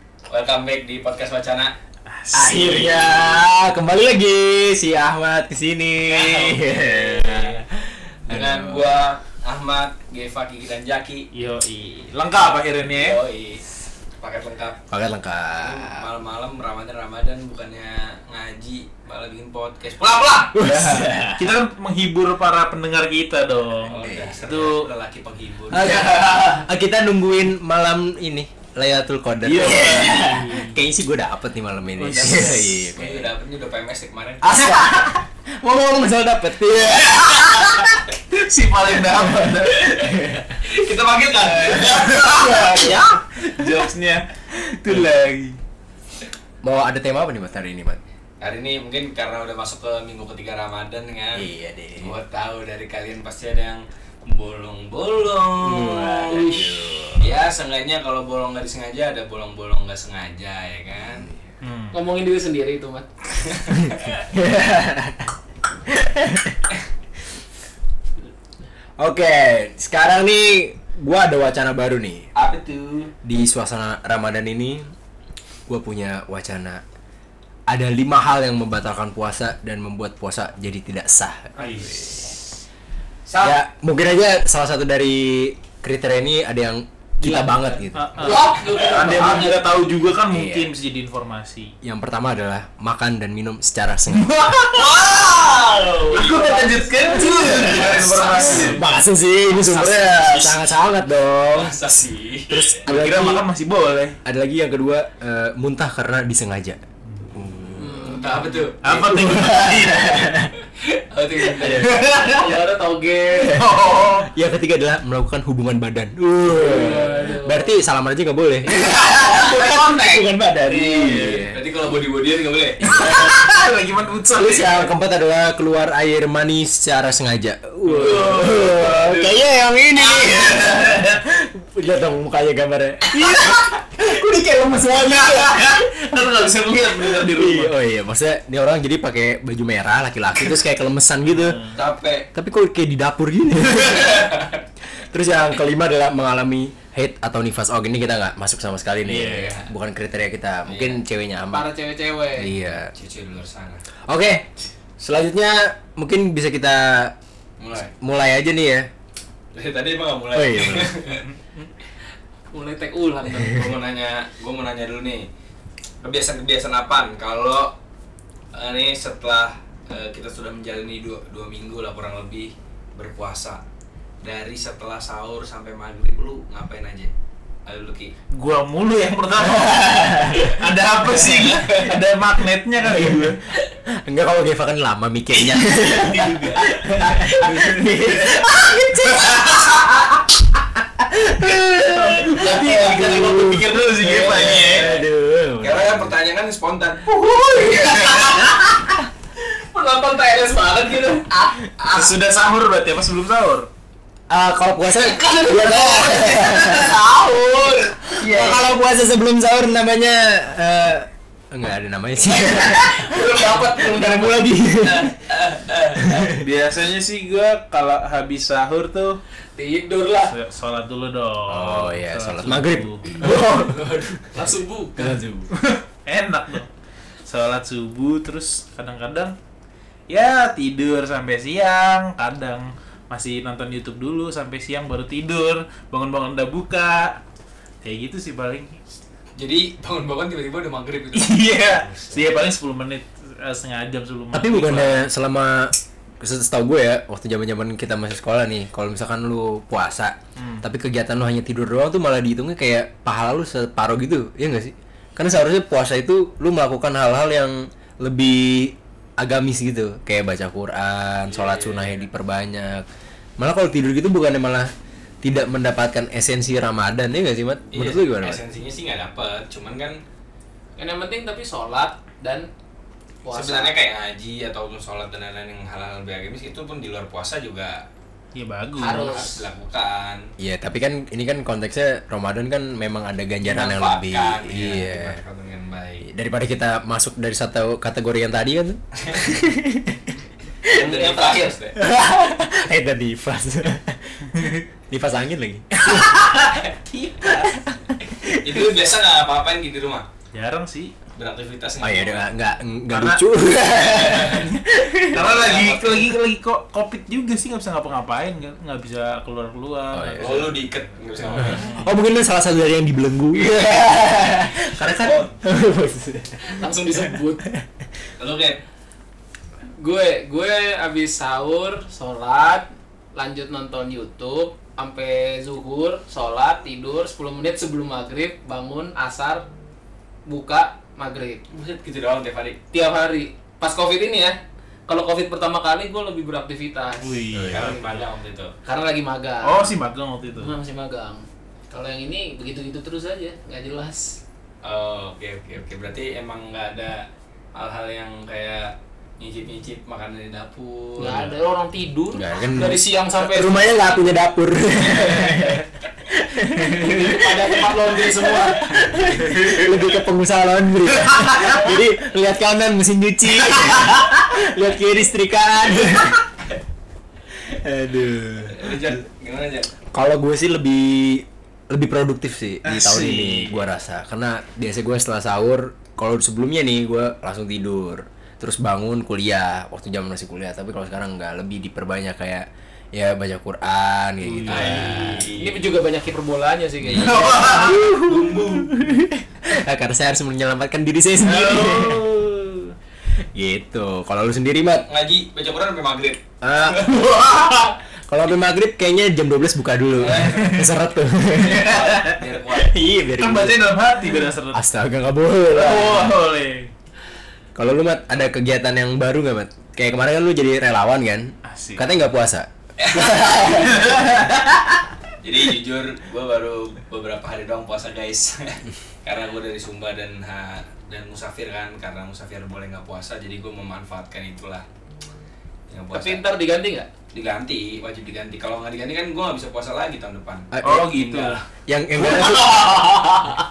welcome back di podcast wacana. Akhirnya kembali lagi si Ahmad kesini. Dengan gua Ahmad, Gefaki dan Jaki. Yo lengkap akhirnya nih ya. Yoi. Paket lengkap. Paket lengkap. Malam-malam Ramadan Ramadan bukannya ngaji, malah bikin podcast. Pulang-pulang. Ya. kita kan menghibur para pendengar kita dong. Oh, dasar Itu- lelaki penghibur. Ah, Kita nungguin malam ini Layatul Qadar. Iya. Kayaknya sih gue dapet nih malam ini. Iya, Udah, Gua juga dapet nih iya, udah PMS nih kemarin. Asal. Mau ngomong soal dapet. Iya. si paling dapat Kita panggil kan. Ya. jokesnya itu lagi. Mau ada tema apa nih Mas hari ini, Mas? Hari ini mungkin karena udah masuk ke minggu ketiga Ramadan kan. Iya deh. Gua tahu dari kalian pasti ada yang bolong-bolong. Waduh. Ya, seenggaknya kalau bolong nggak disengaja ada bolong-bolong nggak sengaja ya kan. Hmm. ngomongin diri sendiri itu mat Oke, sekarang nih gua ada wacana baru nih. Apa tuh? Di suasana Ramadan ini gua punya wacana ada lima hal yang membatalkan puasa dan membuat puasa jadi tidak sah. Sal. Ya, mungkin aja salah satu dari kriteria ini ada yang kita banget gitu. Ah, ah. Wah, lu keren Ada yang banget. kita tahu juga kan mungkin bisa jadi informasi. Yang pertama adalah makan dan minum secara sengaja. Aku lanjutkan Iya. Iya, informasi. Makasih sih, ini sumbernya sangat-sangat dong. Masa sih? Terus ada Kira lagi- makan masih boleh. Ada lagi yang kedua eh, muntah karena disengaja. Entah apa tuh? Oh, Apa tuh? Apa tuh? Kalau ada toge Oh, Yang ketiga adalah melakukan hubungan badan. Berarti salaman aja nggak boleh. hubungan badan. Iya. Berarti kalau body-bodyan nggak boleh. Ah, lagi mana futsal Terus yang keempat adalah keluar air mani secara sengaja. Wah. Kayaknya yang ini nih. Lihat dong mukanya gambarnya. Aku udah kayak lemes banget. Kan nggak bisa ngeliat bener di Iya, rumah. Oh iya, maksudnya ini orang jadi pakai baju merah laki-laki terus kayak kelemesan gitu. Capek. Tapi kok kayak di dapur gini. Terus yang kelima adalah mengalami hate atau nifas. Oh, ini kita nggak masuk sama sekali nih. Iya. Bukan kriteria kita. Mungkin ceweknya para aman. cewek-cewek Iya. Cuci di luar sana. Oke. Selanjutnya mungkin bisa kita Mulai. mulai aja nih ya. Dari tadi emang nggak mulai. Oh, iya, mulai. mulai tek ulang dong. gue mau nanya gue mau nanya dulu nih kebiasaan kebiasaan apa kalau eh, ini setelah eh, kita sudah menjalani dua, dua minggu lah kurang lebih berpuasa dari setelah sahur sampai maghrib lu ngapain aja Eh, Ayo Luki Gua mulu yang pertama. Ada apa sih? Ada magnetnya kali ya? gua. Enggak kalau Geva kan lama mikirnya. Ah, Tapi kita waktu pikir dulu sih Geva ini ya. Aduh. karena yang pertanyaan kan spontan penonton TLS banget gitu Sudah sahur berarti apa sebelum sahur? Ah, kalau puasa iya, sahur. Oh, kalau puasa sebelum sahur namanya eh, enggak ada namanya sih. belum dapat belum Iya. Enggak nemu lagi. Biasanya sih gua kalau habis sahur tuh tidur lah Ayo, Ya, sholat dulu dong. Oh iya, sholat subuh. maghrib. langsung buka Enak dong. Sholat subuh terus kadang-kadang ya tidur sampai siang, kadang masih nonton YouTube dulu sampai siang baru tidur, bangun-bangun udah buka. Kayak gitu sih paling. jadi bangun-bangun tiba-tiba udah maghrib gitu Iya. Dia paling 10 menit eh, setengah jam sebelum Tapi maghrib lah. bukannya selama setahu gue ya waktu zaman zaman kita masih sekolah nih kalau misalkan lu puasa tapi kegiatan lu hanya tidur doang tuh malah dihitungnya kayak pahala lu separuh gitu ya enggak sih karena seharusnya puasa itu lu melakukan hal-hal yang lebih agamis gitu kayak baca Quran sholat sunnah yang diperbanyak malah kalau tidur gitu bukannya malah tidak mendapatkan esensi Ramadan ya enggak sih Mat Iya, menurut lu gimana Mat? esensinya sih nggak dapet cuman kan yang yang penting tapi sholat dan puasa sebenarnya kayak ngaji atau sholat dan lain-lain yang halal lebih agamis itu pun di luar puasa juga ya bagus. Harus. harus dilakukan Iya, tapi kan ini kan konteksnya Ramadan kan memang ada ganjaran yang lebih. Dimanfaatkan, ya, Iya. dimanfaatkan dengan baik daripada kita masuk dari satu kategori yang tadi kan Iya. yang, Yang terakhir. deh. eh tadi nifas nifas angin lagi itu biasa nggak apa-apain gitu di rumah jarang sih beraktivitas Oh iya, udah nggak nggak Karena- lucu. karena lagi Iya, lagi lagi kok covid juga sih nggak bisa ngapa-ngapain nggak nggak bisa keluar keluar Oh, iya. Oh, lu diikat nggak bisa ngomong. oh mungkin ini salah satu dari yang dibelenggu. karena kan. langsung disebut Lu kayak gue gue abis sahur sholat lanjut nonton YouTube sampai zuhur sholat tidur 10 menit sebelum maghrib bangun asar buka maghrib buset gitu doang tiap hari. tiap hari pas covid ini ya kalau covid pertama kali gue lebih beraktivitas wih Iya. Karena di Padang waktu itu. karena lagi magang oh si magang waktu itu Hmm. Gue masih magang kalau yang ini begitu-gitu terus aja nggak jelas Oh, oke oke oke. Berarti emang nggak ada hal-hal yang kayak nyicip-nyicip makanan di dapur. nggak ada orang tidur Nggak, kan- dari siang sampai Rumahnya nggak punya dapur. gitu. pada tempat laundry semua Lebih ke pengusaha laundry. Jadi lihat kanan mesin cuci, lihat kiri setrikaan. Aduh. Lu, Jan, gimana Jan? Kalau gue sih lebih lebih produktif sih di tahun Asik. ini gue rasa karena biasa gue setelah sahur kalau sebelumnya nih gue langsung tidur terus bangun kuliah waktu jam masih kuliah tapi kalau sekarang nggak lebih diperbanyak kayak ya baca Quran kayak gitu Oh, iya. lah. ini juga banyak hiperbolanya sih kayaknya Iya. Nah, karena saya harus menyelamatkan diri saya sendiri gitu kalau lu sendiri mat Ngaji baca Quran sampai maghrib. Ah. kalau sampai maghrib kayaknya jam 12 buka dulu seret tuh Biar kuat. iya biar kan bacanya dalam hati beda seret astaga nggak boleh lah Oh, boleh Kalau lu Mat, ada kegiatan yang baru nggak Mat? Kayak kemarin kan lu jadi relawan kan? Asik. Katanya nggak puasa. Jadi jujur, gue baru beberapa hari doang puasa guys, karena gue dari Sumba dan ha, dan musafir kan, karena musafir boleh nggak puasa, jadi gue memanfaatkan itulah. Yang puasa. tapi ntar diganti nggak diganti, wajib diganti. Kalau nggak diganti kan gue nggak bisa puasa lagi tahun depan. Ah, eh, oh gitu yang yang bener tuh-